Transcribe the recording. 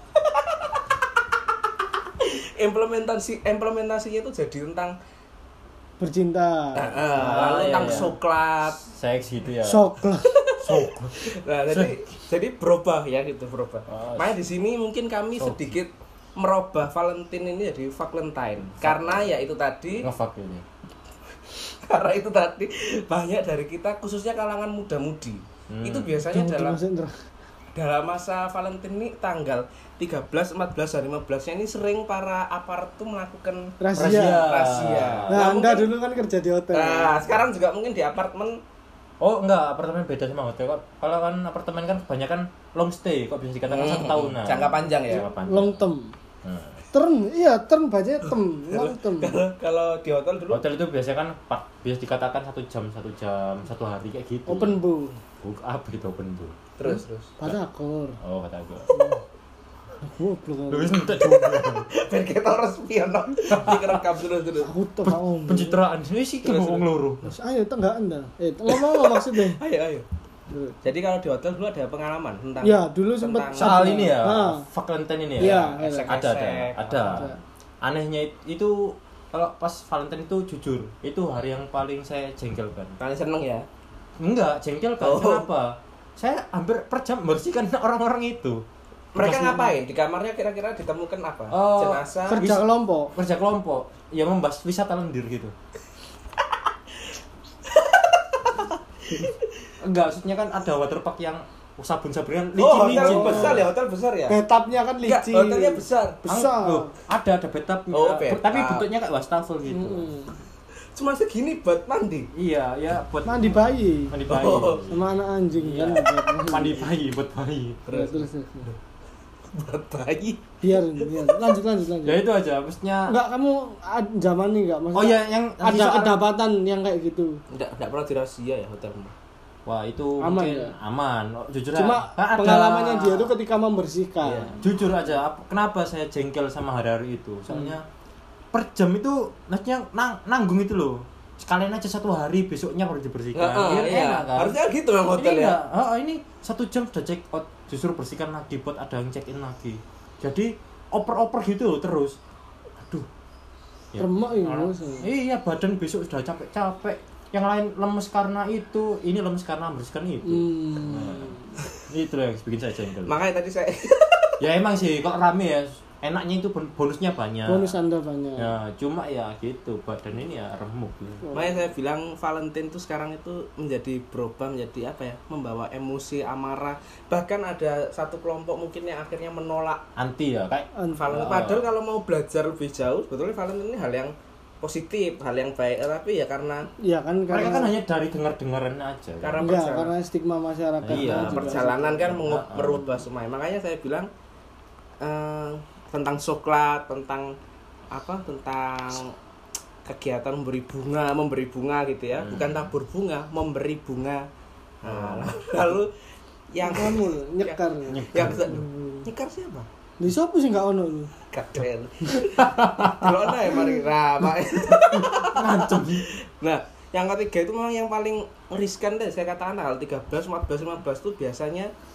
implementasi implementasinya itu jadi tentang Bercinta. Ah, iya. ah, lalu iya, tentang iya. coklat Seks gitu ya. Sok lah. Sok. nah, jadi jadi berubah ya gitu berubah Oh, makanya di sini mungkin kami sedikit merubah Valentine ini jadi Valentine karena ya itu tadi Ngefuck ini. karena itu tadi banyak dari kita khususnya kalangan muda-mudi itu biasanya Jangan dalam dimasukin neraka. dalam masa Valentine ini tanggal 13, 14, dan 15 nya ini sering para apart tuh melakukan Razia. rahasia. Nah, Anda mungkin- dulu kan kerja di hotel. Nah, sekarang juga mungkin di apartemen Oh enggak, apartemen beda sama hotel kok. Kalau kan apartemen kan kebanyakan long stay, kok bisa dikatakan satu tahunan. jangka panjang ya. Hmm. Jangka panjang. Long term. Nah. Term, iya term bacanya term, long term. Kalau- kalau di hotel dulu Hotel itu biasanya kan empat- biasa dikatakan satu jam, satu jam, satu hari kayak gitu. Open book. Book up gitu open book. terus terus Batakor. Oh kata gue. Hmm. Goblok. Lewis entek juga. biar kita ya, harus piono Ini rekam terus terus Aku tuh gak ngomong. Pencitraan sih sih Terus, bohong loro. Terus, Ayo tenggak anda. Eh ngomong apa maksudnya? ayo ayo Terus. jadi kalau di hotel dulu ada pengalaman tentang Ya, dulu sempet tentang- soal ini ya Ah. Valentine ini ya, Iya, ada. ada ada Esek. ada Ada. anehnya it- itu kalau pas Valentine itu jujur itu hari yang paling saya jengkelkan paling seneng ya enggak jengkelkan Oh. kenapa saya hampir per jam membersihkan orang-orang itu mereka ngapain di kamarnya kira-kira ditemukan apa Oh, jenazah Kerja Wis- kelompok. kerja kelompok ya membahas wisata lendir gitu enggak maksudnya kan ada waterpark yang sabun-sabunan oh hotel licin-licin besar ya hotel besar ya Betapnya kan Enggak, licin. hotelnya besar Besar. Loh, ada ada bathtub Oh, ya, bathtub. Hmm. tapi bentuknya kayak wastafel gitu Mm-mm. cuma segini buat mandi iya ya buat Mandi bayi. mandi bayi Oh. Sama anak anjing Iya. kan. mandi bayi buat bayi Ya, Terus. terus. buat bayi Biar, biar. Lanjut, lanjut, ya lanjut. itu aja maksudnya Enggak, kamu ad- zaman nih enggak oh ya yang nanti ada soal- kedapatan yang kayak gitu. enggak enggak pernah dirahasia ya hotelmu wah itu Aman mungkin ya? aman Oh, jujur Cuma aja. Ah, ada- pengalamannya dia tuh ketika membersihkan. Iya. jujur aja ap- kenapa saya jengkel sama hari-hari itu soalnya per jam itu maksudnya nang- nanggung itu loh sekalian aja satu hari besoknya baru dibersihkan Heeh, Iya, iya. enak kan? Harusnya gitu memang hotel ya. ini enggak. Heeh, ini satu jam sudah check out justru bersihkan lagi buat ada yang check in lagi jadi oper-oper gitu loh terus aduh Ya. Remuk ya, Orang- bos. iya badan besok sudah capek-capek yang lain lemes karena itu ini lemes karena ambles karena itu Hmm. itu yang bikin saya jengkel Makanya tadi saya ya emang sih kok rame ya enaknya itu bon- bonusnya banyak Bonus anda banyak. ya cuma ya gitu badan ini ya remuk gitu. Makanya saya bilang Valentine tuh sekarang itu menjadi berubah menjadi apa ya? Membawa emosi, amarah. Bahkan ada satu kelompok mungkin yang akhirnya menolak anti ya kayak Valentine. Padahal kalau mau belajar lebih jauh, sebetulnya Valentine ini hal yang positif, hal yang baik. Tapi ya karena Iya kan mereka karena kan hanya dari dengar-dengaran aja kan? karena enggak, perjalanan, karena stigma masyarakat. Iya, juga. perjalanan kan mengu- Ah, ah. merubah semua. Makanya saya bilang eh, tentang coklat, tentang apa? Tentang kegiatan memberi bunga, memberi bunga gitu Hmm. ya. Bukan tabur bunga, memberi bunga. Oh. Nah, lalu yang Kamu nyekar. Iya. yang nyekar siapa? Di sopo sih enggak ono lu. Keren. Delokno ya mari Nah, Pak. ngancem Nah, yang ketiga itu memang yang paling riskan deh. Saya katakan tanggal 13, 14, 15 itu biasanya